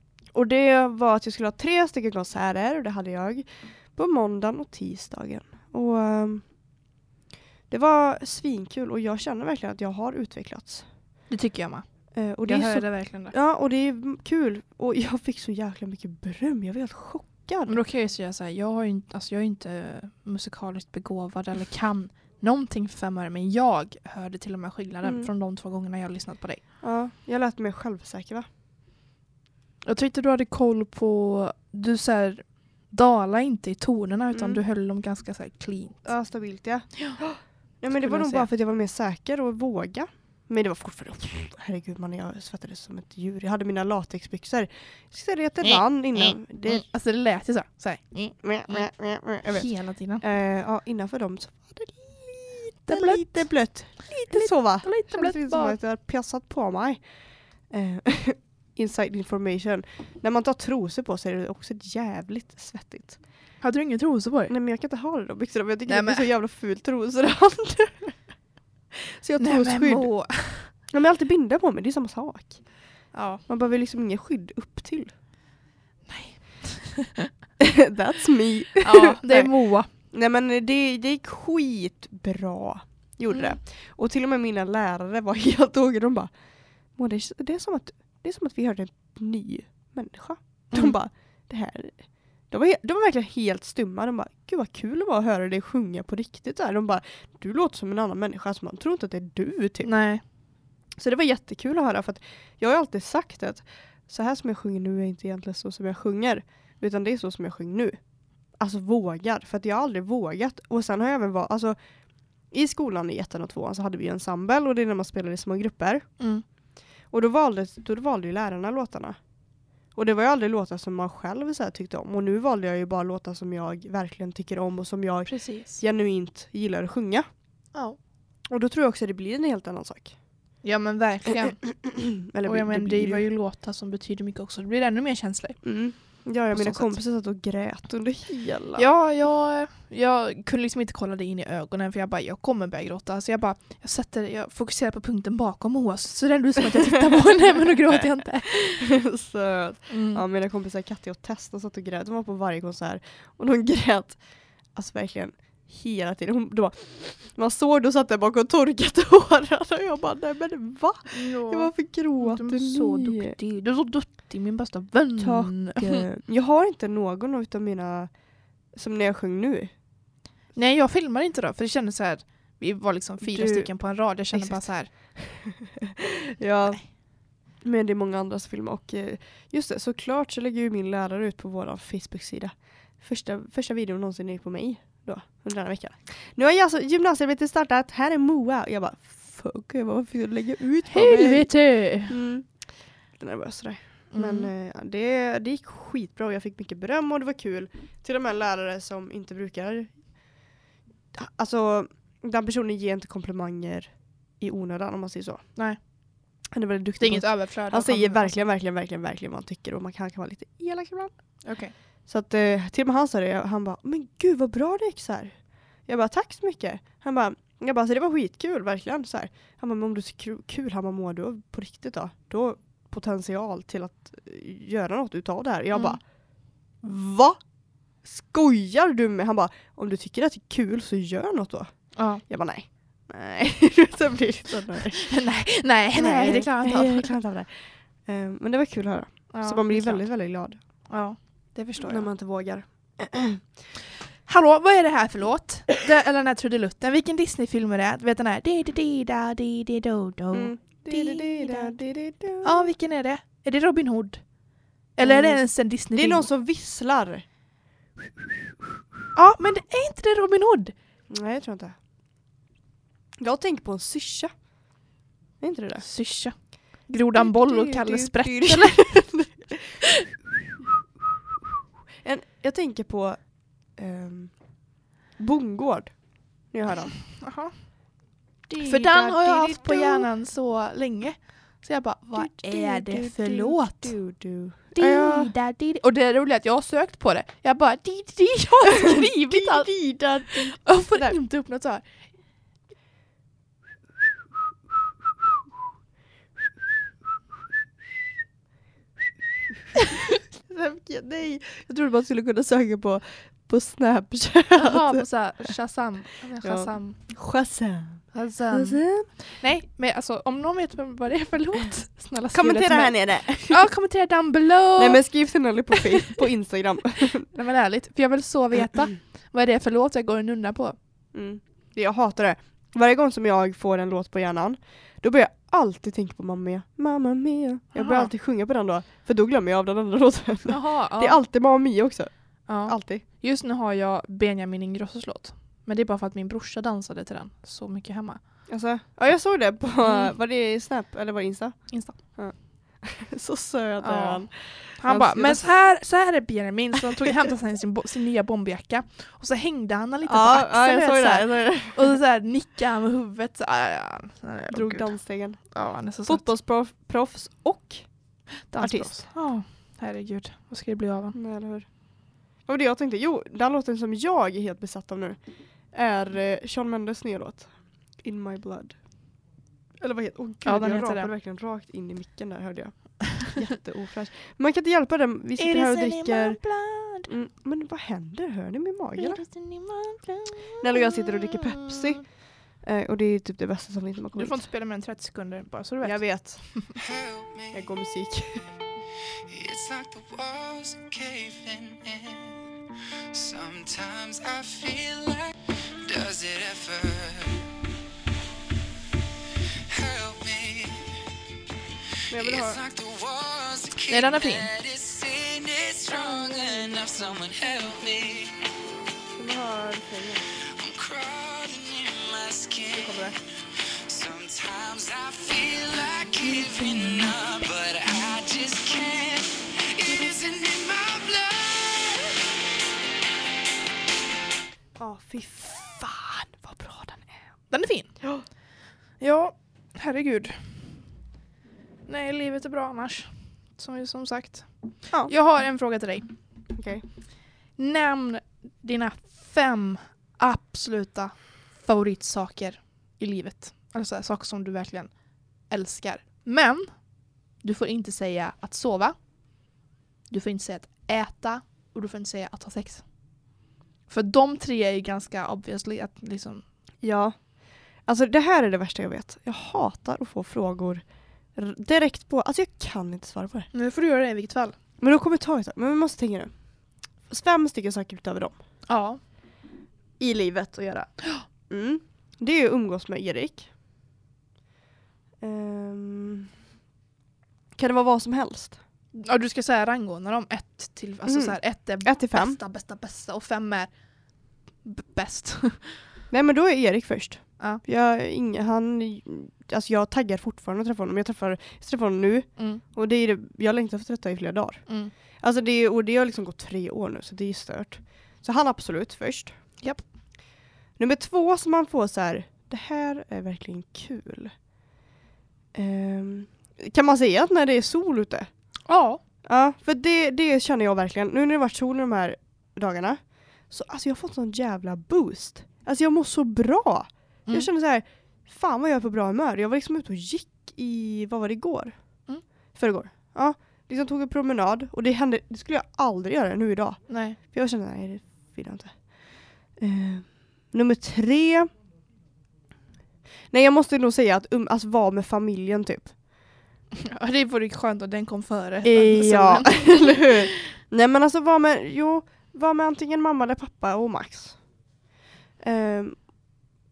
Och det var att jag skulle ha tre stycken konserter och det hade jag på måndagen och tisdagen. Och ehm, Det var svinkul och jag känner verkligen att jag har utvecklats. Det tycker jag med. Eh, och det Jag är så, hörde verkligen det. ja, och det är kul. Och jag fick så jäkla mycket beröm. Jag var helt chockad. Men då kan jag ju säga så här, jag, har ju inte, alltså jag är ju inte musikaliskt begåvad eller kan någonting för fem öre men jag hörde till och med skillnaden Mm. från de två gångerna jag har lyssnat på dig. Ja, jag lät mig självsäker va? Jag tyckte du hade koll på, du så här, dala inte i tonerna utan Mm. du höll dem ganska så här clean. Ja, stabilt ja. Ja, men det Skulle var jag nog säga. bara för att jag var mer säker och våga. Men det var fortfarande, herregud man jag svettades som ett djur. Jag hade mina latexbyxor. Så det Mm, Mm. rann innan. Det, Alltså det lät ju så här, så här meh, meh, meh, meh. jag vet. hela tiden. Eh, ja, innanför dem så var det lite Lite blött. Lite blött. Lite så va? Lite Kändes blött lite som bak. att jag hade pjassat på mig. Eh, inside information. När man tar trosor på sig är det också jävligt svettigt. Hade du ingen trosor på dig? Nej men jag kan inte ha det då byxorna för jag tycker Nej, det blir men- så jävla fult trosor alltid. Så jag har trosskydd. Nej må. men alltid binda på mig, det är samma sak. Ja. Man behöver liksom ingen skydd upp till. Nej. That's me. ja, det är Nej. Moa. Nej men det, det gick skitbra. Gjorde Mm. det. Och till och med mina lärare var helt tågiga. De bara "Moa, det, är- det, är som att, det är som att vi hörde en ny människa. De Mm. bara det här. De var, he- de var verkligen helt stumma. De bara gud vad kul det var att höra dig sjunga på riktigt. Där. De bara du låter som en annan människa. Alltså, man tror inte att det är du typ. Nej. Så det var jättekul att höra för att jag har ju alltid sagt att så här som jag sjunger nu är inte egentligen så som jag sjunger utan det är så som jag sjunger nu. Alltså vågar, för att jag har aldrig vågat. Och sen har jag även varit, alltså i skolan i ettan och tvåan så hade vi ju ensemble och det är när man spelar i små grupper. Mm. Och då valde, då valde ju lärarna låtarna. Och det var ju aldrig låtar som man själv så här tyckte om. Och nu valde jag ju bara låtar som jag verkligen tycker om och som jag Precis. genuint gillar att sjunga. Ja. Och då tror jag också att det blir en helt annan sak. Ja men verkligen. Eller Och jag blir- menar, blir det var ju låtar som betyder mycket också. Det blir ännu mer känslor. Mm. Ja, På jag mina så sätt. kompisar satt och grät under hela. Ja, jag, jag kunde liksom inte kolla det in i ögonen för jag bara, jag kommer börja gråta. Så jag bara, jag sätter, jag fokuserar på punkten bakom Moa. Så det är ändå som att jag tittar på henne men då gråter jag inte. så, Mm. ja, mina kompisar Katja och Tess de satt och grät. De var på varje konsert och de grät alltså verkligen hela tiden. Hon, de bara, man såg då satt där bakom och torkade tårar och jag bara nej men va? Jag bara, varför gråter Du är så ni?" duktig. Du är så duktig min bästa vän. Tack. Eh, Jag har inte någon utav mina som när jag sjöng nu. Nej jag filmar inte då för det kändes så här. Vi var liksom fyra Du- stycken på en rad. Jag kände Exakt. bara så här. Ja. Nej. Men det är många andras filmer och eh, just det, såklart så lägger ju min lärare ut på vår Facebook-sida. Första, första videon någonsin är på mig då, under den här veckan. Nu har jag alltså gymnasiearbetet startat, här är Moa. Och jag bara, fuck, jag bara, varför fick du lägga ut på mig? Mm. Lite nervös sådär. Men Mm. eh, ja, det, det gick skitbra och jag fick mycket beröm och det var kul. Till och med en lärare som inte brukar... Alltså, den personen ger inte komplimanger i onödan om man säger så. Nej. Han är väldigt det är duktig på inget överflöd. av han säger kommentar. verkligen, verkligen, verkligen, verkligen vad han tycker och man kan, kan vara lite elak ibland. Okej. Så att eh, till och med han sa det, han bara men gud vad bra det gick så här. Jag bara tack så mycket. Han bara, jag bara så det var skitkul verkligen så här. Han bara men om du tycker det är kul, han bara mår du på riktigt då? Då potential till att eh, göra något utav det här. Jag Mm. bara va? Skojar du med? Han bara om du tycker att det är kul så gör något då. Ja. Jag bara nej. Nej, det blir så nej. nej, nej, nej, det klarar jag inte av. Nej, jag klarar inte av det. Eh, Men det var kul att höra. Ja, så man blir det är klart. väldigt, väldigt glad Ja, det förstår när jag. man inte vågar. Hallå, vad är det här för låt? Det, eller den här trudelutten, vilken Disney-film är det? Du vet den här? di di di da di di do do Mm. Di-di-di-da, Ja. Ja, vilken är det? Är det Robin Hood? Eller är Mm. det ens en Disney-film? Det är någon som visslar. Ja, men det är inte det Robin Hood? Nej, jag tror inte. Jag tänker på en syrsa. Är inte det det? Syrsa. Grodan Boll och Kalle Sprätt. en, jag tänker på um, Bongård. När jag hör den. För den har jag haft på hjärnan så länge. Så jag bara, vad är det för låt? Du, du. Ja. Di-da-di-di. Och det roliga är att jag har sökt på det. Jag bara, di-di-di, jag har skrivit allt. Och Jag får Där. inte upp något så här. Nej, jag trodde man skulle kunna söka på, på Snapchat. Jaha, på såhär Shazam. Shazam. Shazam. Shazam. Nej, men alltså om någon vet vem- vad det är för låt, snälla skriv det Kommentera till här mig. nere. Ja, kommentera down below. Nej men skriv till Nelly på, Face- på Instagram. Nej men ärligt, för jag vill så veta vad är det för låt jag går och nunnar på. Mm. Det- Jag hatar det. Varje gång som jag får en låt på hjärnan, då börjar jag alltid tänka på Mamma Mia. Mamma Mia. Jag börjar Aha. alltid sjunga på den då, för då glömmer jag av den andra låten. Jaha, Ah. ja. Det är alltid Mamma Mia också. ja. Alltid. Just nu har jag Benjamin Ingrossos låt. Men det är bara för att min brorsa dansade till den så mycket hemma. Alltså, ja jag såg det på, Mm. var det Snap eller var det Insta? Insta. Så söt är Ja. han. Han Han bara, skulle- men så här, så här är Benjamin. Så han tog, hämtade sig sin, bo- sin nya bomberjacka och så hängde han lite Ja, på ja axeln. jag vet, såg så det. här. Jag såg det. Och så, så här nickade han med huvudet. Så, här, ja, ja. Så här, åh, Drog gud. dansstegen. Ja, han är så söt. Fotbollsproffs och... Dansproffs. artist. Ja, herregud. Vad ska det bli av honom? Nej, eller hur? Vad var det jag tänkte? Jo, den låten som jag är helt besatt av nu är eh, Shawn Mendes nya låt. In My Blood. Eller vad heter oh, gud, Ja, den Jag heter det. rapade verkligen rakt in i micken där hörde jag. Jätteofräsch. Man kan inte hjälpa den. Vi sitter här och dricker. Mm, men vad händer? Hör ni min mage? Mm. eller? Nelly och jag sitter och dricker Pepsi. Eh, och det är typ det bästa som finns när man kommer Du får hit. inte spela mer än 30 sekunder bara så du vet. Jag vet. Help me. Jag går musik. It's like the walls are caving in. Sometimes I feel like, does it ever help me? Men jag vill ha... It's like the walls are Nej, den är caving fin. in. It's strong enough. Someone help me. Jag vill ha refrängen. I'm crawling in my Nu skin. kommer det. Sometimes I feel like giving up, but I just can't. It isn't in my blood. Ja, fy fan vad bra den är. Den är fin. Ja. Ja, herregud. Nej, livet är bra annars. Som, som sagt. Ja. Jag har en fråga till dig. Okej. Nämn dina fem absoluta favoritsaker i livet. Alltså saker som du verkligen älskar. Men du får inte säga att sova. Du får inte säga att äta. Och du får inte säga att ha sex. För de tre är ju ganska obviously att liksom... Ja. Alltså det här är det värsta jag vet. Jag hatar att få frågor r- direkt på. Alltså jag kan inte svara på det. Nu får du göra det i vilket fall. Men då kommer jag ta ett Men vi måste tänka nu. Fem stycken saker utöver dem. Ja. I livet att göra. Mm. Det är ju att umgås med Erik. Ehm. Kan det vara vad som helst? Ja, du ska säga rangordna dem. Ett till, alltså Mm. så här, ett är Ett till fem. bästa, bästa, bästa och fem är b- bäst. Nej men då är Erik först. Ja. Jag, ing, han, alltså jag taggar fortfarande att träffa honom. Jag träffar, jag träffar honom nu Mm, och det är det, jag längtar efter detta i flera dagar. mm. Alltså det, är- och det har liksom gått tre år nu så det är ju stört. Så han absolut först. Japp. Nummer två som man får så här, det här är verkligen kul. Ehm, kan man säga att när det är sol ute? Ja. Ja, för det, det känner jag verkligen. Nu när det har varit sol de här dagarna så alltså jag har fått sån jävla boost. Alltså jag mår så bra. Mm. Jag känner så här, fan vad jag är på bra humör. Jag var liksom ute och gick i, vad var det igår? Mm. Förrgår. Ja, liksom tog en promenad och det hände, det skulle jag aldrig göra nu idag. Nej. För jag kände, nej det vill jag inte. Eh, nummer tre. Nej jag måste nog säga att um, alltså, vara med familjen typ. Ja, det vore skönt att den kom före. den Ja, solen. eller hur? Nej men alltså var med, jo, var med antingen mamma eller pappa och Max. Ehm,